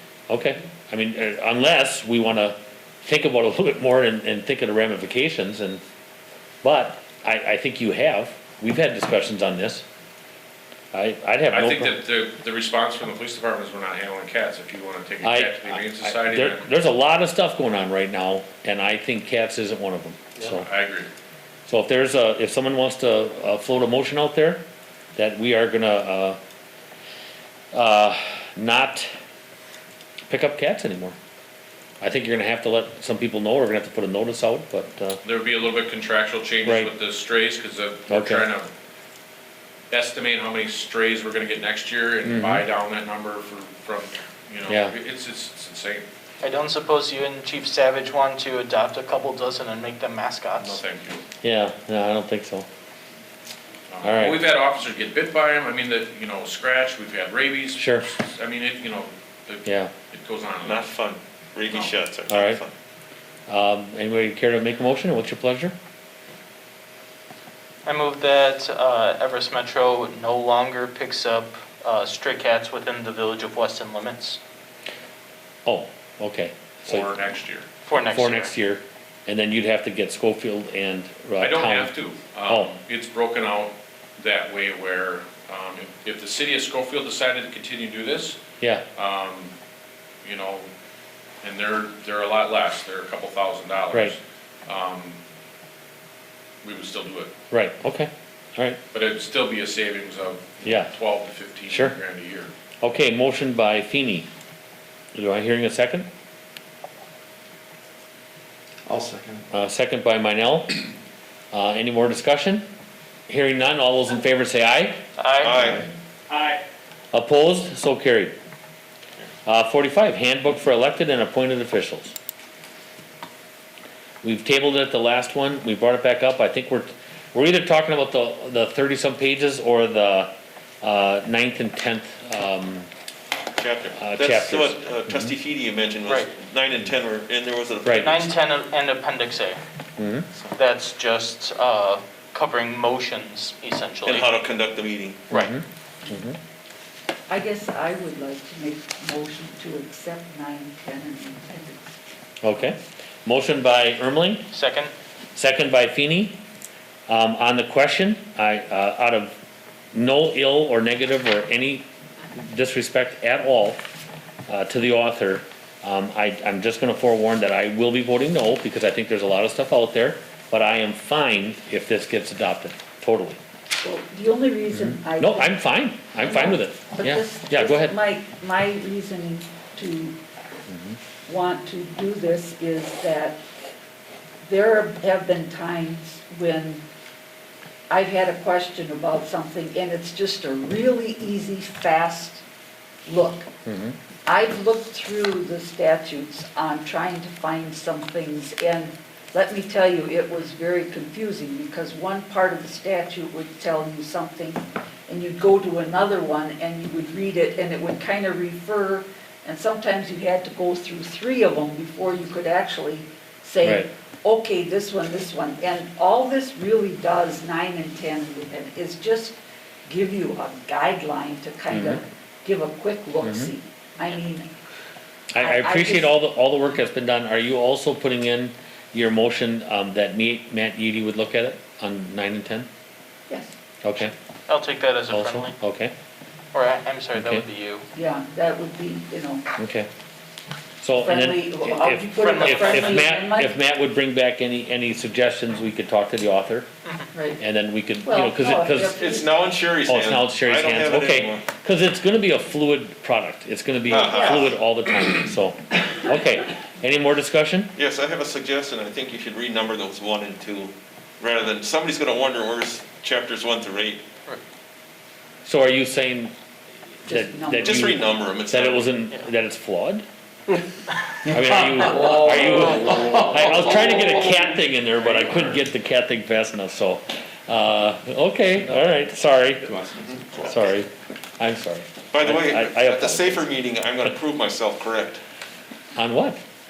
okay. I mean, uh, unless we wanna think about it a little bit more and, and think of the ramifications and, but I, I think you have, we've had discussions on this. I, I'd have I no. think prob- that the, the response from the police department is we're not handling cats. If you wanna take a I- cat to the Humane I- I- Society, there- then There's a lot of stuff going on right now, and I think cats isn't one of them, so. I agree. So if there's a, if someone wants to uh, float a motion out there, that we are gonna, uh, uh, not pick up cats anymore. I think you're gonna have to let some people know, we're gonna have to put a notice out, but, uh, There would be a little bit contractual Right. changes with the strays, cause the- we're Okay. trying to estimate how many strays we're gonna get next year and buy down that number for, from, you know, Mm-hmm. Yeah. it's, it's it's insane. I don't suppose you and Chief Savage want to adopt a couple dozen and make them No, mascots? thank you. yeah, no, I don't think so. Um, All right. We've had officers get bit by them, I mean, the, you know, scratch, we've had rabies. Sure. I mean, it, you know, it, Yeah, it goes on and on. Not fun. Rabies No. shots are All right. not fun. um, anybody care to make a motion, what's your pleasure? I move that uh, Everest Metro no longer picks up uh, stray cats within the village of Weston limits Oh, okay. So Or next year. for next year. For next year, and then you'd have to get Schofield and. uh, I don't Town. have to. Um, Oh. it's broken out that way where, um, if, if the city of Schofield decided to continue to do this, Yeah, um, you know, and they're, they're a lot less, they're a couple thousand dollars. Um, we would still do it, right, okay, all right. but it'd still be a savings of Yeah. twelve to fifteen Sure. grand a year. Okay, motion by Feeny. Do I hearing a second? I'll second. Uh, second by Minell. Uh, any more discussion? Hearing none, all those in favor say aye. Aye. Aye. Opposed, so carried. Uh, forty-five, handbook for elected and appointed officials. We've tabled it the last one, we brought it back up, I think we're, we're either talking about the, the thirty-some pages or the, uh, ninth and tenth, um, Chapter. Uh, That's chapters. Mm-hmm. what uh, trustee Feedy had mentioned was Right. nine and ten were, and there was a. Right. Nine, ten, and appendix A. That's just uh, covering motions essentially. And how to conduct the meeting. Mm-hmm. Right. I guess I would like to make a motion to accept nine, ten, and appendix. okay. Motion by Ermeling, Second? Second by Feeny. Um, on the question, I, uh, out of no ill or negative or any disrespect at all, uh, to the author, um, I, I'm just gonna forewarn that I will be voting no, because I think there's a lot of stuff out there, but I am fine if this gets adopted, totally. Well, the only reason I. Mm-hmm. No, I'm fine, I'm fine with But it, yeah, this- yeah, go this- ahead, My, my reason to Mm-hmm. want to do this is that there have been times when I've had a question about something, and it's just a really easy, fast look. I've looked through the statutes on trying to find some things, and let me tell you, it was very confusing, because one part of the statute would tell you something, and you'd go to another one, and you would read it, and it would kind of refer, and sometimes you had to go through three of them before you could actually Right. say, okay, this one, this one. And all this really does, nine and 10, and is just give you a guideline to kind of Mm-hmm. give a quick look-see. I mean, I, I I- I appreciate just- all the, all the work that's been done, are you also putting in your motion, um, that me, Matt Eady would look at it on nine and ten? yes, Okay, I'll take that as a also, friendly. okay, Or, I- I'm sorry, that Okay. would be you. yeah, that would be, you know, okay. So, and then, friendly, I'll if, you if, put in friendly- a if friendly Matt, if amendment. Matt would bring back any, any suggestions, we could talk to the author, Right, and then we could, you know, Well, cause no, it, cause, if- It's now in Sherry's oh, hands. it's now it's Sherry's I don't hands, have it okay. anymore. Cause it's gonna be a fluid product, it's gonna be Uh-huh. fluid all the time, so, okay, any more discussion? Yes, I have a suggestion. I think you should renumber those one and two, rather than, somebody's gonna wonder where's chapters one through eight. So are you saying that, Just no. that Just you, renumber them. It's that it not- was in, Yeah. that it's flawed? I mean, are you, are you, I, I was trying to get a cat thing in there, but I couldn't get the cat thing fast enough, so, uh, okay, all right, sorry, sorry, I'm sorry. By the way, I- I at the apologize. safer meeting, I'm gonna prove myself correct. On what?